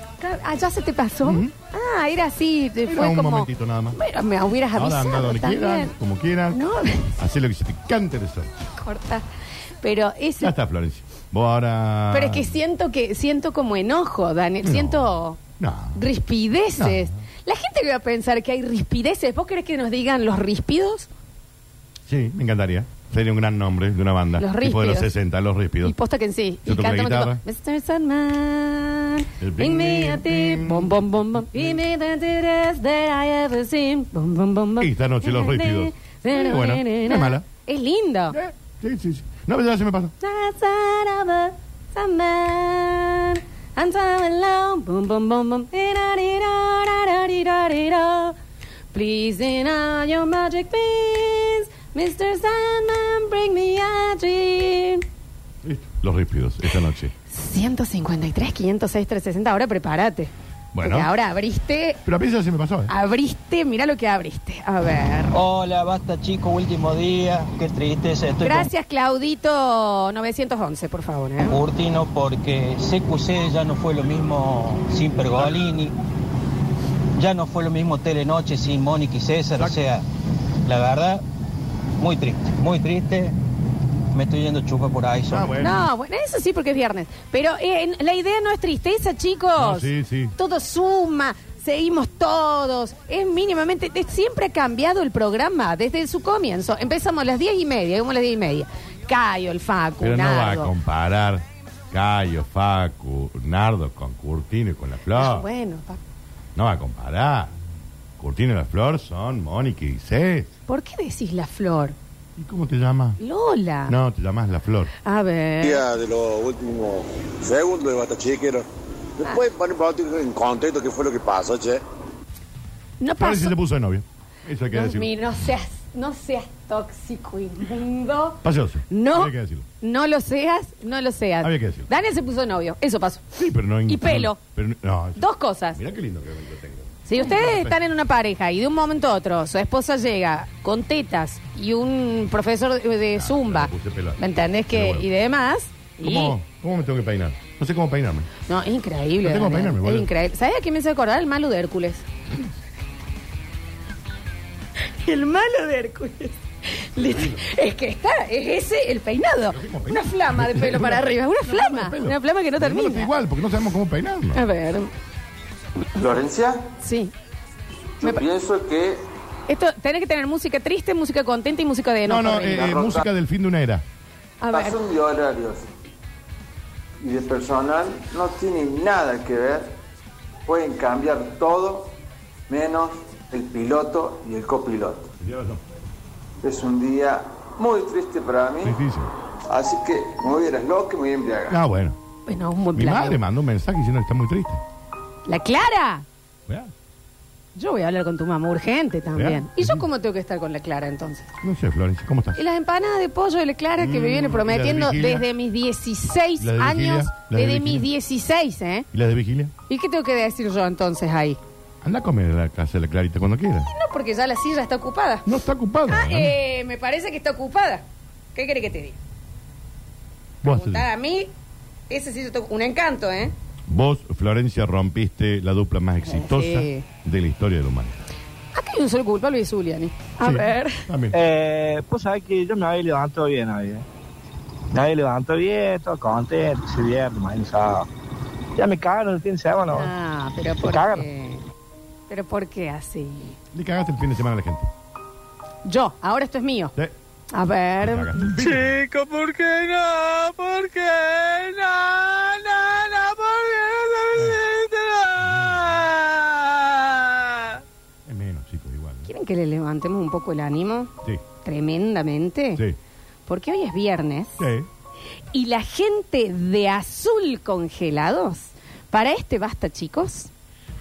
Ah, ya se te pasó. Ujú. Ah, era así, te Era fue un como. momentito nada más. Bueno, me hubieras Ahora avisado. anda donde también. quieran, como quieran. No, Hacé lo que se te cante de sol. corta. Pero ese. Ya está, Florencia. Vos ahora. Pero es que siento que siento como enojo, Daniel. No. Siento No. rispideces. No. La gente que va a pensar que hay rispideces. ¿Vos querés que nos digan los ríspidos? Sí, me encantaría. Sería un gran nombre de una banda. Los Tipo de los Ríspidos. 60, los ríspidos. Y posta que en sí. Yo y toco la cantamos guitarra. tipo, Mr. Sandman, El bring me a bing, tip, bom, bom, bom, bom, give me the dearest that I ever seen, bom, bom, bom, bom. Y esta noche los rípidos. Eh, bueno, no es mala. Es lindo. Eh, Sí, sí, sí. No, pero ya se me pasó. Sandman, I'm so alone, bom, bom, bom, bom, di-da-di-da-da-da-di-da-di-da. Please in all your magic beams, Mr. Sandman, bring me a dream. Listo. Los rípidos, esta noche. 153, 506, 360. Ahora prepárate. Bueno. Porque ahora abriste, Pero a mí ya se me pasó, ¿eh? Ah, abriste, mirá lo que abriste. A ver. Hola, basta chico, último día. Qué tristeza, estoy Gracias, Claudito 911, por favor. ¿eh? con Curtino porque CQC ya no fue lo mismo sin Pergolini. Ya no fue lo mismo Telenoche sin Mónica y César. O sea, la verdad, muy triste, muy triste. Me estoy yendo chupa por ahí. solo. Ah, bueno. No, bueno, eso sí porque es viernes. Pero eh, en- la idea no es tristeza, chicos. No, sí, sí. Todo suma, seguimos todos. Es mínimamente, es- siempre ha cambiado el programa desde su comienzo. Empezamos a las 10 y media, como las 10 y media. Cayo, el Facu, Pero no va a Nardo. comparar Cayo, Facu, Nardo con Curtino y con La Ah, Flor. bueno, Facu. No va a comparar. Curtino y La Flor son Mónica y Cés. ¿Por qué decís la flor? ¿Y cómo te llamas? Lola. No, te llamas La Flor. A ver. día de los últimos segundos de Bata Chiquero. Después poner en contexto qué fue lo que pasó, che. No Flor se pasó. te puso de novio. Eso hay que No, decirlo. mi, no seas, no seas tóxico, inmundo. Paseoso. No, Había que decirlo. no lo seas, no lo seas. Había que decirlo. Daniel se puso novio, eso pasó. Sí, pero no... Y no- pelo. pero no, no- Dos cosas. Mirá qué lindo que lo tengo. Si ustedes están en una pareja y de un momento a otro su esposa llega con tetas y un profesor de, de Ah, zumba, me puse pelado. ¿me entendés Pero que? bueno. Y demás. y- ¿Cómo, ¿Cómo me tengo que peinar? No sé cómo peinarme. no, es increíble. No tengo Daniel, peinarme, es boludo. increíble. ¿Sabes a quién me hizo acordar? El malo de Hércules. El malo de Hércules. Le- es que está, es ese el peinado. Pero ¿cómo Una peinar? flama de pelo para arriba, una de flama, pelo. una flama que no Pero termina. Ah, es igual, porque no sabemos cómo A peinarnos. ver, Florencia, sí. Me yo pa- pienso que Esto, tenés que tener música triste, música contenta y música de No, enojo. no, Rini. eh, eh, música del fin de una era. a ver. pasan de horarios y de personal no tienen nada que ver. Pueden cambiar todo menos el piloto y el copiloto. Es un día muy triste para mí. Difícil. Así que me voy a ir a Slock y me voy a embriagar. Ah, bueno. Bueno, un buen Mi plan. madre mandó un mensaje diciendo que está muy triste. La Clara. Mirá, Yo voy a hablar con tu mamá urgente también. ¿Verdad? ¿Y yo cómo tengo que estar con la Clara entonces? No sé, Florencia, ¿cómo estás? Y las empanadas de pollo de la Clara que me Mm, viene prometiendo la de Vigilia. desde mis 16 La de Vigilia, años. la de desde Vigilia. mis 16, ¿eh? ¿Y las de vigilia? ¿Y qué tengo que decir yo entonces ahí? Anda a comer a la casa de la Clarita cuando quieras. No, porque ya la silla está ocupada. No está ocupado. Ah, Ana. eh, me parece que está ocupada. ¿Qué querés que te diga? vos, Preguntar a mí, ese sitio está un encanto, ¿eh? vos, Florencia, rompiste la dupla más exitosa Sí. de la historia del humano. Acá hay un solo culpable y es Zuliani. A ver. También. Eh, pues sabés que yo me había levantado bien hoy. eh. Me había levantado bien, todo contento, se viernes, mañana sábado. Ya me cagaron el fin de semana. boludo. Ah, pero Me ¿por cagaron. qué? ¿Pero por qué así? Le cagaste el fin de semana a la gente. Yo, ahora esto es mío. Sí. A Le ver. cagaste el fin de semana. Es menos, chicos, igual. ¿eh? ¿Quieren que le levantemos un poco el ánimo? Sí, Tremendamente. sí, Porque hoy es viernes sí. y la gente de azul congelados, para este basta, chicos,